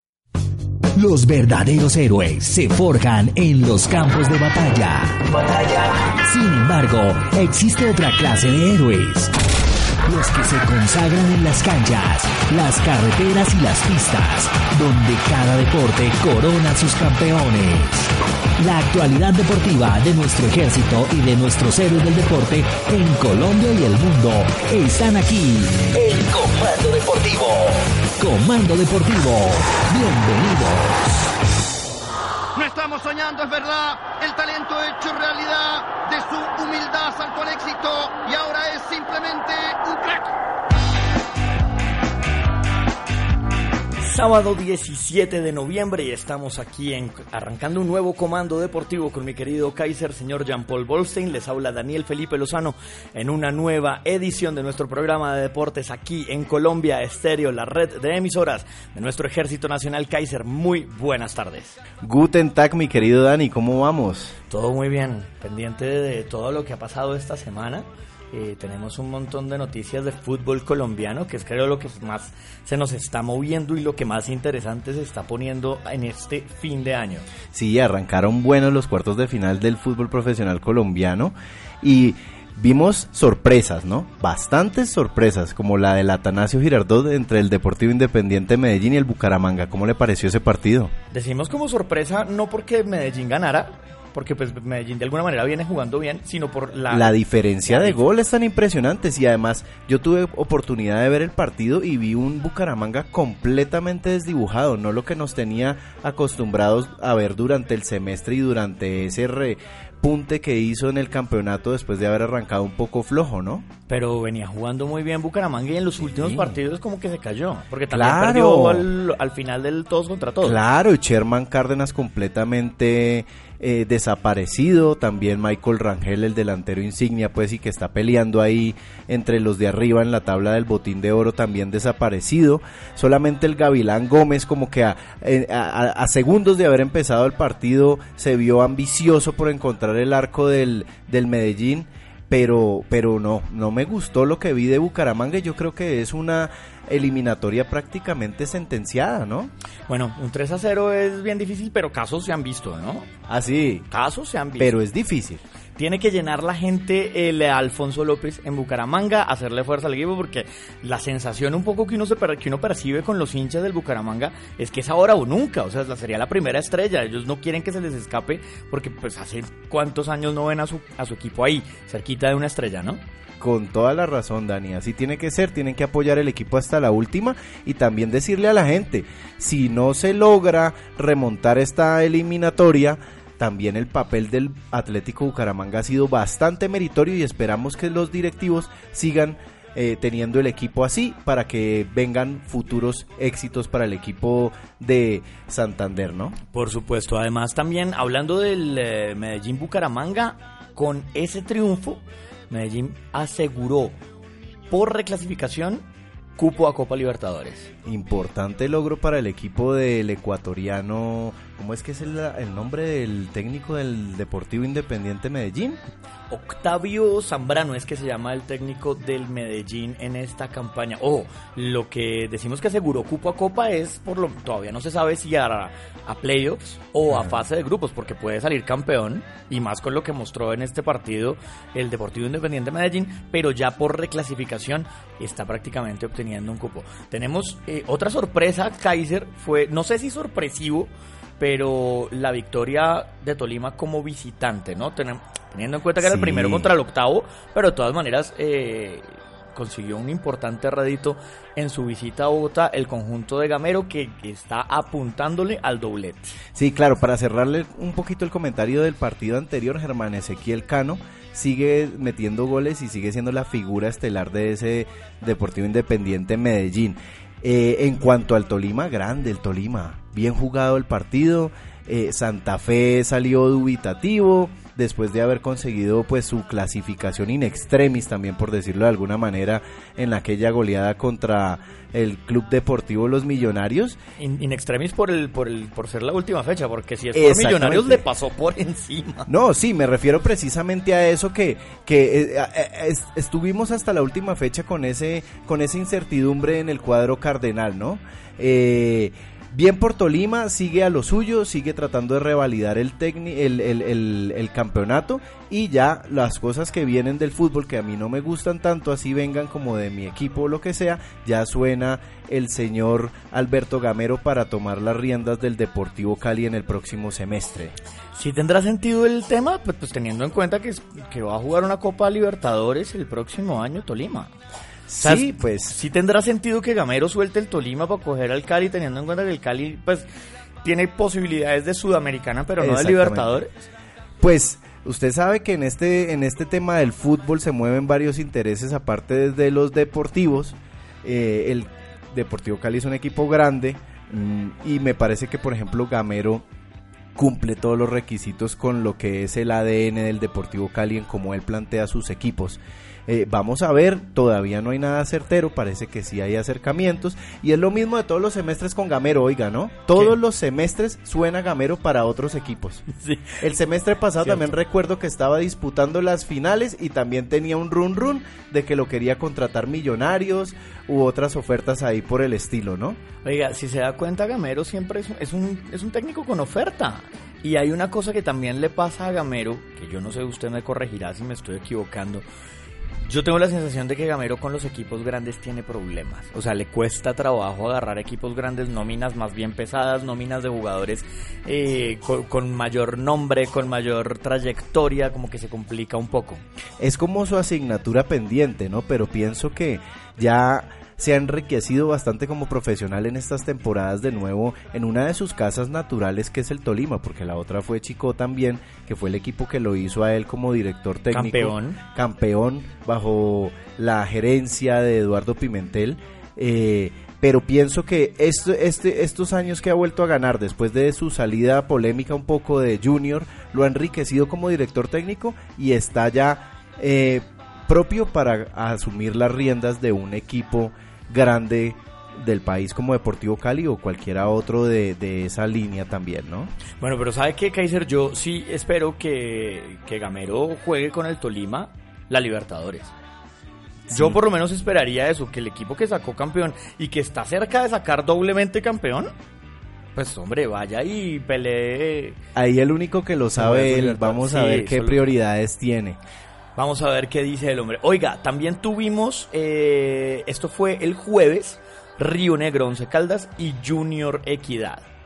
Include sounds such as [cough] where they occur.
Los verdaderos héroes se forjan en los campos de batalla. Batalla. Sin embargo, existe otra clase de héroes. Los que se consagran en las canchas, las carreteras y las pistas, donde cada deporte corona sus campeones. La actualidad deportiva de nuestro ejército y de nuestros héroes del deporte en Colombia y el mundo están aquí. El Comando Deportivo. Comando Deportivo. Bienvenidos. Soñando, es verdad. El talento hecho realidad de su humildad saltó al éxito y ahora es simplemente un crack. Sábado 17 de noviembre y estamos aquí en, arrancando un nuevo comando deportivo con mi querido Kaiser, señor Jean-Paul Bolstein. Les habla Daniel Felipe Lozano en una nueva edición de nuestro programa de deportes aquí en Colombia Estéreo, la red de emisoras de nuestro Ejército Nacional Kaiser. Muy buenas tardes. Guten Tag, mi querido Dani, ¿cómo vamos? Todo muy bien, pendiente de todo lo que ha pasado esta semana. Eh, tenemos un montón de noticias de fútbol colombiano, que es creo lo que más se nos está moviendo y lo que más interesante se está poniendo en este fin de año. Sí, arrancaron buenos los cuartos de final del fútbol profesional colombiano y vimos sorpresas, ¿no? Bastantes sorpresas, como la del Atanasio Girardot entre el Deportivo Independiente Medellín y el Bucaramanga. ¿Cómo le pareció ese partido? Decimos como sorpresa no porque Medellín ganara, porque pues Medellín de alguna manera viene jugando bien, sino por la... La diferencia de goles tan impresionantes y además yo tuve oportunidad de ver el partido y vi un Bucaramanga completamente desdibujado, no lo que nos tenía acostumbrados a ver durante el semestre y durante ese repunte que hizo en el campeonato después de haber arrancado un poco flojo, ¿no? Pero venía jugando muy bien Bucaramanga y en los últimos partidos como que se cayó, porque también perdió al, al final del todos contra todos. Claro, y Sherman Cárdenas completamente eh, desaparecido, también Michael Rangel, el delantero insignia, pues y que está peleando ahí entre los de arriba en la tabla del botín de oro, también desaparecido. Solamente el Gavilán Gómez, como que a, a segundos de haber empezado el partido, se vio ambicioso por encontrar el arco del, del Medellín pero pero no no me gustó lo que vi de Bucaramanga yo creo que es una eliminatoria prácticamente sentenciada, ¿no? Bueno, un 3 a 0 es bien difícil, pero casos se han visto, ¿no? Ah, sí. Casos se han visto. Pero es difícil. Tiene que llenar la gente el Alfonso López en Bucaramanga, hacerle fuerza al equipo, porque la sensación un poco que uno, se, que uno percibe con los hinchas del Bucaramanga es que es ahora o nunca, o sea, sería la primera estrella. Ellos no quieren que se les escape, porque pues hace cuántos años no ven a su, a su equipo ahí, cerquita de una estrella, ¿no? Con toda la razón, Dani. Así tiene que ser. Tienen que apoyar el equipo hasta la última y también decirle a la gente, si no se logra remontar esta eliminatoria, también el papel del Atlético Bucaramanga ha sido bastante meritorio y esperamos que los directivos sigan eh, teniendo el equipo así para que vengan futuros éxitos para el equipo de Santander, ¿no? Por supuesto, además también hablando del eh, Medellín Bucaramanga, con ese triunfo Medellín aseguró por reclasificación cupo a Copa Libertadores. Importante logro para el equipo del ecuatoriano. ¿Cómo es que es el, el nombre del técnico del Deportivo Independiente Medellín? Octavio Zambrano es que se llama el técnico del Medellín en esta campaña. O lo que decimos que aseguró cupo a Copa es por lo todavía no se sabe si a, a playoffs o a fase de grupos, porque puede salir campeón y más con lo que mostró en este partido el Deportivo Independiente Medellín, pero ya por reclasificación está prácticamente obteniendo un cupo. Tenemos eh, otra sorpresa, Kaiser fue, no sé si sorpresivo, pero la victoria de Tolima como visitante, ¿no? Teniendo en cuenta que era el primero contra el octavo, pero de todas maneras eh, consiguió un importante rédito en su visita a Bogotá, el conjunto de Gamero que está apuntándole al doblete. Sí, claro, para cerrarle un poquito el comentario del partido anterior, Germán Ezequiel Cano sigue metiendo goles y sigue siendo la figura estelar de ese Deportivo Independiente Medellín. Eh, en cuanto al Tolima, grande el Tolima bien jugado el partido. Eh, Santa Fe salió dubitativo después de haber conseguido pues su clasificación in extremis también por decirlo de alguna manera en aquella goleada contra el Club Deportivo Los Millonarios. In, extremis por el, por el por ser la última fecha, porque si es por Millonarios le pasó por encima. No, sí, me refiero precisamente a eso que, que eh, eh, estuvimos hasta la última fecha con ese con esa incertidumbre en el cuadro cardenal, ¿no? Eh, Bien por Tolima, sigue a lo suyo, sigue tratando de revalidar el, el, el, el, campeonato y ya las cosas que vienen del fútbol que a mí no me gustan tanto, así vengan como de mi equipo o lo que sea, ya suena el señor Alberto Gamero para tomar las riendas del Deportivo Cali en el próximo semestre. Si tendrá sentido el tema, pues, pues teniendo en cuenta que, que va a jugar una Copa Libertadores el próximo año Tolima. Sí, pues. Sí tendrá sentido que Gamero suelte el Tolima para coger al Cali, teniendo en cuenta que el Cali, pues, tiene posibilidades de Sudamericana, pero no de Libertadores. Pues, usted sabe que en este, en este tema del fútbol se mueven varios intereses, aparte desde los deportivos. Eh, el Deportivo Cali es un equipo grande mm, y me parece que, por ejemplo, Gamero cumple todos los requisitos con lo que es el ADN del Deportivo Cali en cómo él plantea sus equipos. Eh, vamos a ver, todavía no hay nada certero, parece que sí hay acercamientos. Y es lo mismo de todos los semestres con Gamero, oiga, ¿no? Todos los semestres suena Gamero para otros equipos. [laughs] El semestre pasado también recuerdo que estaba disputando las finales y también tenía un run run de que lo quería contratar millonarios u otras ofertas ahí por el estilo, ¿no? Oiga, si se da cuenta, Gamero siempre es, un, es un técnico con oferta. Y hay una cosa que también le pasa a Gamero, que yo no sé, usted me corregirá si me estoy equivocando, yo tengo la sensación de que Gamero con los equipos grandes tiene problemas. O sea, le cuesta trabajo agarrar equipos grandes, nóminas más bien pesadas, nóminas de jugadores eh, con, mayor nombre, con mayor trayectoria, como que se complica un poco. Es como su asignatura pendiente, ¿no? Pero pienso que ya se ha enriquecido bastante como profesional en estas temporadas de nuevo en una de sus casas naturales que es el Tolima, porque la otra fue Chico también, que fue el equipo que lo hizo a él como director técnico. Campeón. Campeón bajo la gerencia de Eduardo Pimentel. Eh, pero pienso que este, este, estos años que ha vuelto a ganar después de su salida polémica un poco de Junior, lo ha enriquecido como director técnico y está ya eh, propio para asumir las riendas de un equipo grande del país como Deportivo Cali o cualquiera otro de, esa línea también, ¿no? Bueno, pero ¿sabe qué, Kaiser? Yo sí espero que, que Gamero juegue con el Tolima la Libertadores. Yo por lo menos esperaría eso, que el equipo que sacó campeón y que está cerca de sacar doblemente campeón, pues hombre, vaya y pelee. Ahí el único que lo sabe él, vamos a ver qué prioridades tiene. Vamos a ver qué dice el hombre. Oiga, también tuvimos, eh, esto fue el jueves, Río Negro Once Caldas y Junior Equidad.